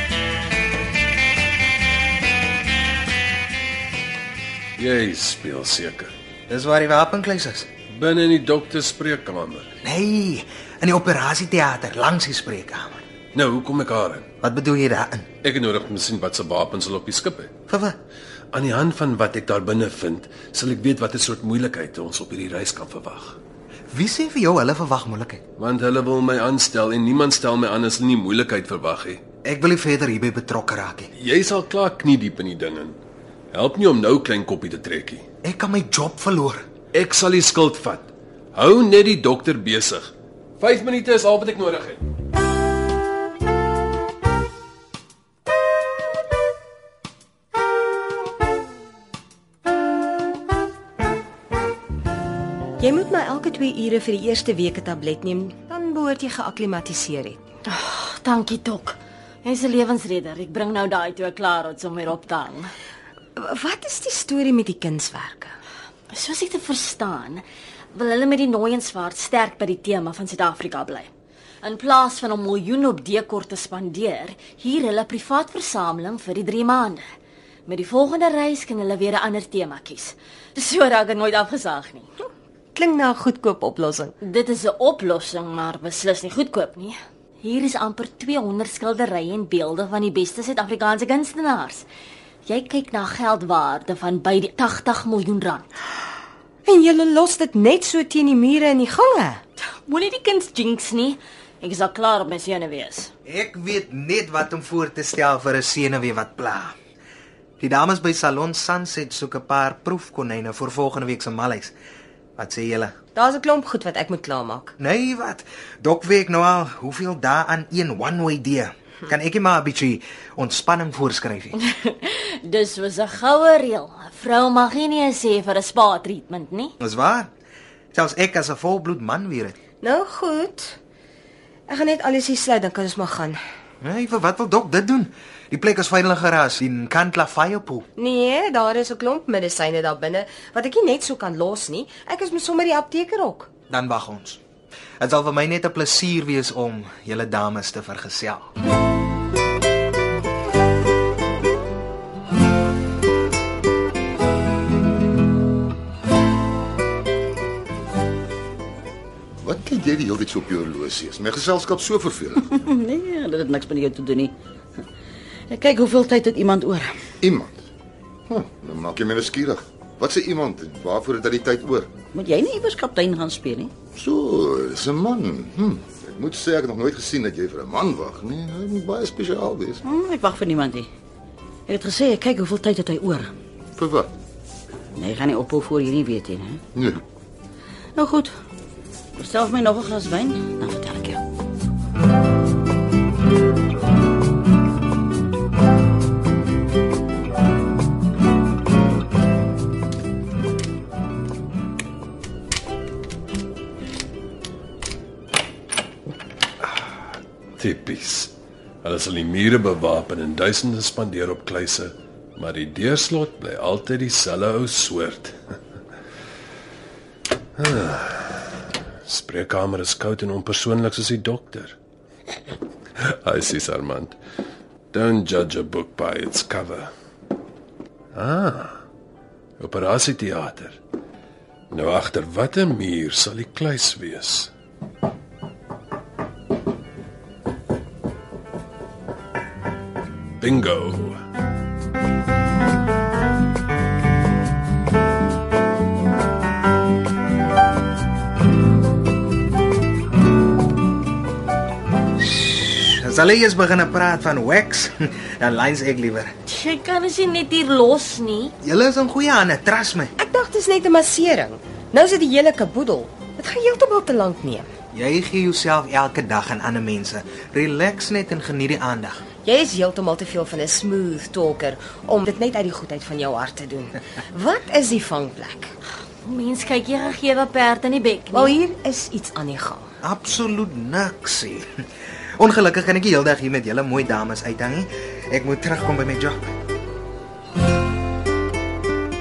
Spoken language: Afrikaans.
Jy speel seker. Dis waar die wapenkluis is. Binne in die dokter spreekkamer. Nee, in die operasieteater langs die spreekkamer. Nou, hoe kom ek haar in? Wat bedoel jy daarin? Ek het nodig om te sien wat se wapens hulle op die skip het. Vir wat? Aan die hand van wat ek daar binne vind, sal ek weet watter soort moeilikheid ons op hierdie reis kan verwag. Wie sê vir jou hulle verwag moeilikheid? Want hulle wil my aanstel en niemand stel my aan as hulle nie moeilikheid verwag nie. Ek wil nie verder hierby betrokke raak nie. Jy sal klaar knie diep in die ding in. Help nie om nou klein koppie te trek nie. Ek kan my job verloor. Ek sal die skuld vat. Hou net die dokter besig. 5 minute is al wat ek nodig het. Jy moet maar elke 2 ure vir die eerste week 'n tablet neem, dan behoort jy geaklimatiseer het. Dankie Tok. Jy's 'n lewensredder. Ek bring nou daai toe klaar om hier op te hang. Wat is die storie met die kunswerke? Soos ek te verstaan, wil hulle met die Nooienswaard sterk by die tema van Suid-Afrika bly. In plaas van om miljoene op dekor te spandeer, hier hulle 'n privaat versameling vir die 3 maande. Met die volgende reis kan hulle weer 'n ander tema kies. So raak dit nooit afgesaag nie. Klink na 'n goedkoop oplossing. Dit is 'n oplossing, maar beslis nie goedkoop nie. Hier is amper 200 skilderye en beelde van die beste Suid-Afrikaanse kunstenaars. Jy kyk na geldwaarde van by die 80 miljoen rand. En jy los dit net so teen die mure in die gange. Moenie die kind jinx nie. Ek is al klaar om my seune wees. Ek weet net wat om voor te stel vir 'n senuwee wat pla. Die dames by Salon Sunset soek 'n paar proefkonyne vir volgende week se mallies. Wat sê julle? Daar's 'n klomp goed wat ek moet klaarmaak. Nee, wat? Dok weet nou al hoeveel dae aan een one-way deer. Kan ek nie maar 'n bietjie ontspanning voorskryf nie? Dis was 'n goue reël. 'n Vrou mag nie nee sê vir 'n spa treatment nie. Dis waar. Selfs ek as 'n volbloed man weer het. Nou goed. Ek gaan net alles hier sluit dan kan ons maar gaan. Nee, vir wat wil dok dit doen? Die plek is veilig geraas in Kantla Firepool. Nee, daar is 'n klomp medisyne daar binne wat ek nie net so kan los nie. Ek is mos sommer die apteker ook. Dan wag ons. Dit sal vir my net 'n plesier wees om julle dames te vergesel. Wat kyk jy die hele tyd so op jou horlosie? Is my geselskap so vervelend? Nee, dit het niks met jou te doen nie. Ek kyk hoeveel tyd het iemand oor. iemand. Hm, nou maak jy my nuuskierig. Wat sê iemand en waarvoor het hy die tyd oor? Moet jy nie iewers kaptein gaan speel nie? So, dis 'n man. Hm, ek moet sê ek het nog nooit gesien dat jy vir 'n man wag nie. Hy moet baie spesiaal wees. Hm, ek wag vir niemand nie. Ek het gesê ek kyk hoeveel tyd het hy oor. Vir wat? Nee, gaan nie ophou voor jy nie weet nie, hè. Nee. Nou goed. Bestel vir my nog 'n glas wyn, dan vertel ek jou. Tipies. Hulle sal die mure bewapen en duisende spandeer op kluise, maar die deurslot bly altyd dieselfde ou soort. Ah, Spreekkamer is koud en onpersoonlik soos die dokter. Hy sê Armand, don't judge a book by its cover. Ah. Operasieteater. Nou agter watter muur sal die kluis wees? Bingo. As hulle eers begin praat van wax, dan lyns ek liewer. Jy kan as jy net hier los nie. Julle is in goeie hande, trust my. Ek dacht dit is net 'n massering. Nou is dit die hele kaboedel. Dit gaan heeltemal te lank neem. Jy gee jouself elke dag aan ander mense. Relax net en geniet die aandag. Jy is heeltemal te veel van 'n smooth talker om dit net uit die goedheid van jou hart te doen. Wat is die vangplek? Mense kyk jy gegee perd in die bek. Wel nie. hier is iets aan die gang. Absoluut niks. He. Ongelukkig kan ek nie heeldag hier met julle mooi dames uithang nie. Ek moet terugkom by my job.